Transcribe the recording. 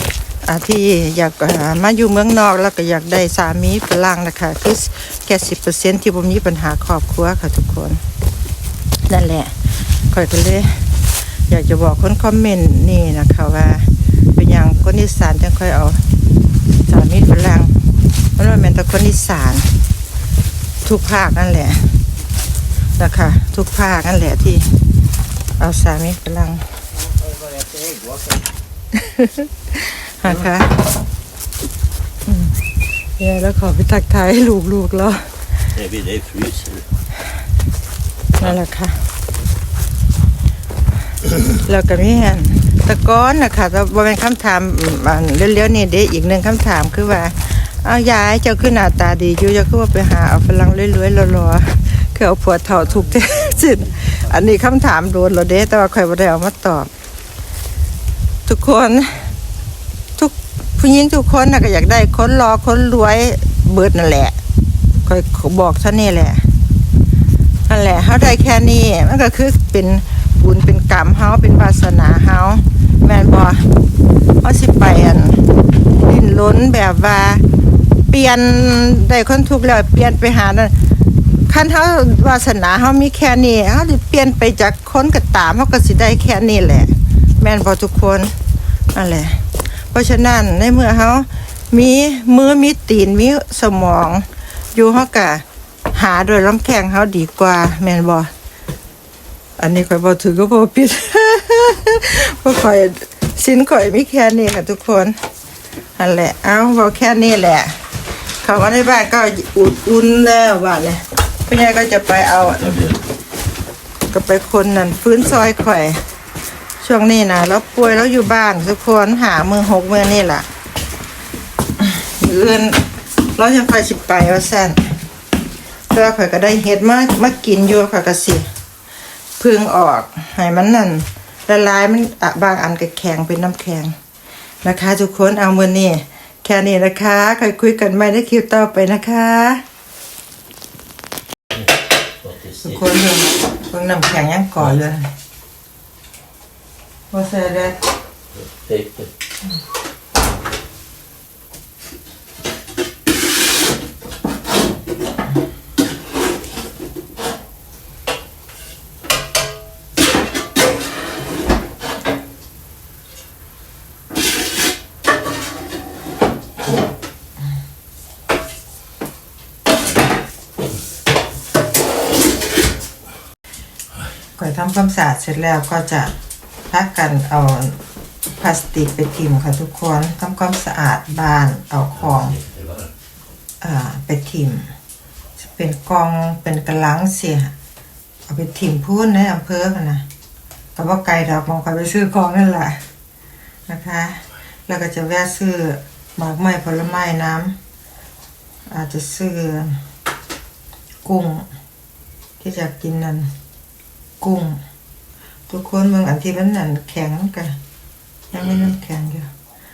ที่อยากมาอยู่เมืองนอกแล้วก็อยากได้สามีฝรั่งนะคะคือแค่10%ที่บ่มีปัญหาครอบครัวค่ะทุกคน นั่นแหละคอยก็เลย อยากจะบอกคนคอมเมนต์นี่นะคะว่า เป็นอย่างคนอีสานจังค่อยเอาสามีฝรั่งมันว่าแมนแตะคนอีสานทุกภาคนั่นแหละนะคะทุกภาคนั่นแหละที่ เอาสามีฝรั่งนะคะอืมเนี่ยแล้วขอไปทักทายให้ลูกๆแล้ว Maybe they fryser. นั่นแหละค่ะ แล้วก็มีอันตะก้อนนะคะแต่บ่เป็นคำถามอืมอันเร็วๆนี่เด้อีกหนึ่งคำถามคือว่าเอายายเจ้าขึ้นหน้าตาดีอยู่เจ้าคือว่าไปหาเอาฝรั่งรวยๆรอๆคือเอาผัวเฒ่าทุกข์แท้สิ้น อันนี้คำถามโดนเราเด้แต่ว่าใครบ่ได้เอามาตอบ ทุกคนทุกผู้หญิงทุกคนน่ะก็อยากได้คนรอคนรวยเบิดนั่นแหละคอยบอกท่านนี่แหละนั่นแหละเฮาได้แค่นี้มันก็คือเป็นบุญเป็นกรรมเฮาเป็นวาสนาเฮาแมนบ่เฮาสิไปอันดิ้นล้นแบบว่า เปลี่ยนได้คนทุกข์แล้วเปลี่ยนไปหานั่น คันเฮาวาสนาเฮามีแค่นี้เฮาสิเปลี่ยนไปจากคนก็ตามเฮาก็สิได้แค่นี้แหละ แม่นบ่ทุกคนนั่นแหละ เพราะฉะนั้นในเมื่อเฮามีมือมีตีนมีสมอง อยู่เฮาก็หาโดยลำแข้งเขาดีกว่า แม่นบออันนี้ข่อยบอถือก็บอปิดพราะข่อยสินข่อยมีแค่นี้ค่ะทุกคนอันแหละ เอาบอแค่นี้แหละเขาว่าในบ้านก็อุ่นอุ่นแล้วว่าเลย พี่ยายก็จะไปเอาก็ไปคนนั่นฟื้นซอยข่อยช่วงนี้นะแล้วป่วยแล้วอยู่บ้านทุกคนหามือหกมือนี่แหละเอื่นเราจะไปสิไปว่าแซนแต่ว่าข่อยก็ได้เฮ็ดมามากินอยู่ข่อยก็สิพึ่งออกให้มันนั่นละลายมันบางอันก็แข็งเป็นน้ำแข็งนะคะ ทุกคนเอามื้อนี้แค่นี้นะคะค่อยคุยกันใหม่ในคลิปต่อไปนะคะ ทุกคนเพิ่งเพิ่งน้ำแข็งยังก่อนเลยว่าใส่ได้ Paper. ก่ำความสะอาดเสร็จแล้วก็จะพักกันเอาพลาสติกไปทิมค่ะทุกคนทำความสะอาดบ้านเอาของอ่าไปทิมจะเป็นกองเป็นกระลังเสียเอาไปทิมพูนในอำเภอกันนะกับว่าไกลดอกมองไปไปซื้อของนั่นแหละนะคะ แล้วก็จะแวะซื้อหมากไม้ผลไม้น้ำอาจจะซื้อกุ้งที่จะกินนั่น กุ้ง ทุกคนเมืองอันที่มันนั่นแข็งกันยังไม่น้ำแข็งอยู่